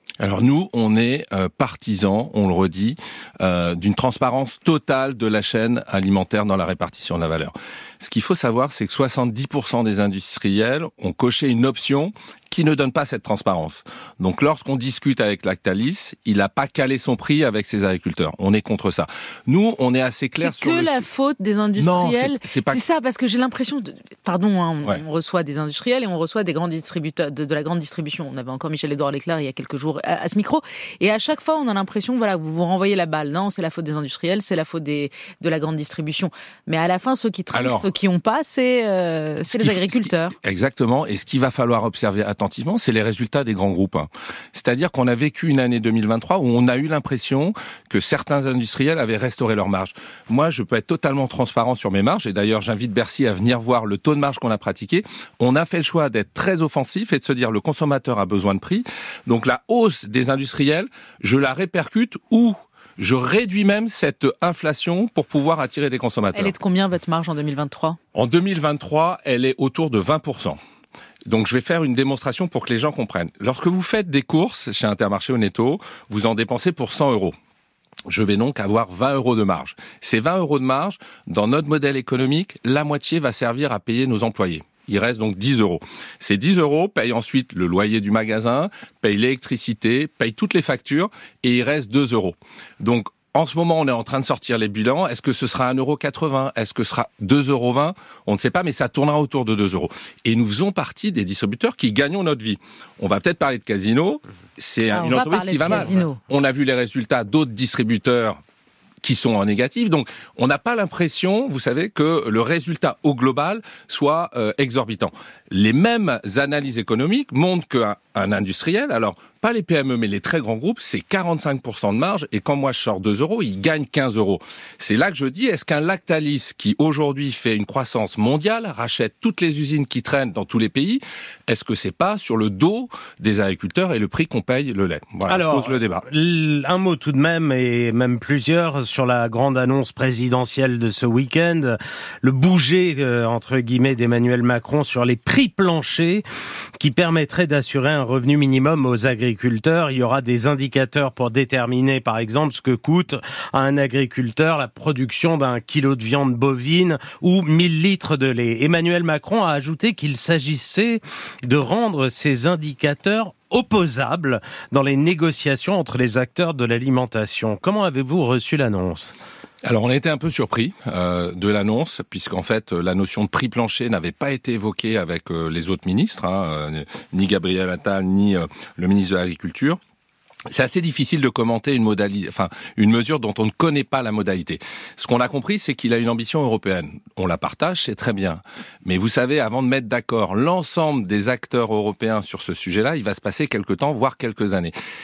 Alors nous, on est euh, partisans, on le redit, euh, d'une transparence totale de la chaîne alimentaire dans la répartition de la valeur. Ce qu'il faut savoir, c'est que 70% des industriels ont coché une option qui ne donne pas cette transparence. Donc lorsqu'on discute avec Lactalis, il n'a pas calé son prix avec ses agriculteurs. On est contre ça. Nous, on est assez clair sur C'est que la faute des industriels. c'est pas... ça parce que j'ai l'impression, de... pardon, hein, on, reçoit des industriels et on reçoit des grands distributeurs de, la grande distribution. On avait encore Michel Edouard Leclerc il y a quelques jours à, ce micro et à chaque fois on a l'impression, voilà, vous vous renvoyez la balle. Non, c'est la faute des industriels, c'est la faute des, de la grande distribution. Mais à la fin, ceux qui travaillent, ceux qui n'ont pas, c'est euh, les agriculteurs. exactement. Et ce qu'il va falloir observer attentivement, c'est les résultats des grands groupes. C'est-à-dire qu'on a vécu une année 2023 où on a eu l'impression que certains industriels avaient restauré leurs marges. Moi, je peux être totalement transparent sur mes marges. Et d'ailleurs, j'invite Bercy à venir voir le taux de marge qu'on a pratiqué. On a fait le choix d'être très offensif et de se dire le consommateur a besoin de prix. Donc la hausse des industriels, je la répercute où je réduis même cette inflation pour pouvoir attirer des consommateurs. Elle est de combien votre marge en 2023 En 2023, elle est autour de 20%. Donc je vais faire une démonstration pour que les gens comprennent. Lorsque vous faites des courses chez Intermarché ou Netto, vous en dépensez pour 100 euros. Je vais donc avoir 20 euros de marge. Ces 20 euros de marge, dans notre modèle économique, la moitié va servir à payer nos employés. Il reste donc 10 euros. Ces 10 euros payent ensuite le loyer du magasin, payent l'électricité, payent toutes les factures et il reste 2 euros. Donc en ce moment, on est en train de sortir les bilans. Est-ce que ce sera 1,80€ Est-ce que ce sera 2,20€ On ne sait pas, mais ça tournera autour de 2 euros. Et nous faisons partie des distributeurs qui gagnons notre vie. On va peut-être parler de Casino. C'est ah, une entreprise qui va mal. On a vu les résultats d'autres distributeurs qui sont en négatif. Donc, on n'a pas l'impression, vous savez, que le résultat au global soit euh, exorbitant. Les mêmes analyses économiques montrent qu'un industriel, alors pas les PME, mais les très grands groupes, c'est 45% de marge. Et quand moi je sors 2 euros, il gagne 15 euros. C'est là que je dis, est-ce qu'un Lactalis qui aujourd'hui fait une croissance mondiale, rachète toutes les usines qui traînent dans tous les pays, est-ce que c'est pas sur le dos des agriculteurs et le prix qu'on paye le lait? Voilà, Alors, je pose le débat. Un mot tout de même, et même plusieurs, sur la grande annonce présidentielle de ce week-end, le bouger, euh, entre guillemets, d'Emmanuel Macron sur les prix planchers qui permettraient d'assurer un revenu minimum aux agriculteurs. Il y aura des indicateurs pour déterminer, par exemple, ce que coûte à un agriculteur la production d'un kilo de viande bovine ou 1000 litres de lait. Emmanuel Macron a ajouté qu'il s'agissait de rendre ces indicateurs opposables dans les négociations entre les acteurs de l'alimentation. Comment avez-vous reçu l'annonce? Alors on a été un peu surpris euh, de l'annonce, puisqu'en fait la notion de prix plancher n'avait pas été évoquée avec euh, les autres ministres, hein, euh, ni Gabriel Attal, ni le ministre de l'Agriculture. C'est assez difficile de commenter une modalité, enfin une mesure dont on ne connaît pas la modalité. Ce qu'on a compris, c'est qu'il a une ambition européenne. On la partage, c'est très bien. Mais vous savez, avant de mettre d'accord l'ensemble des acteurs européens sur ce sujet-là, il va se passer quelques temps, voire quelques années.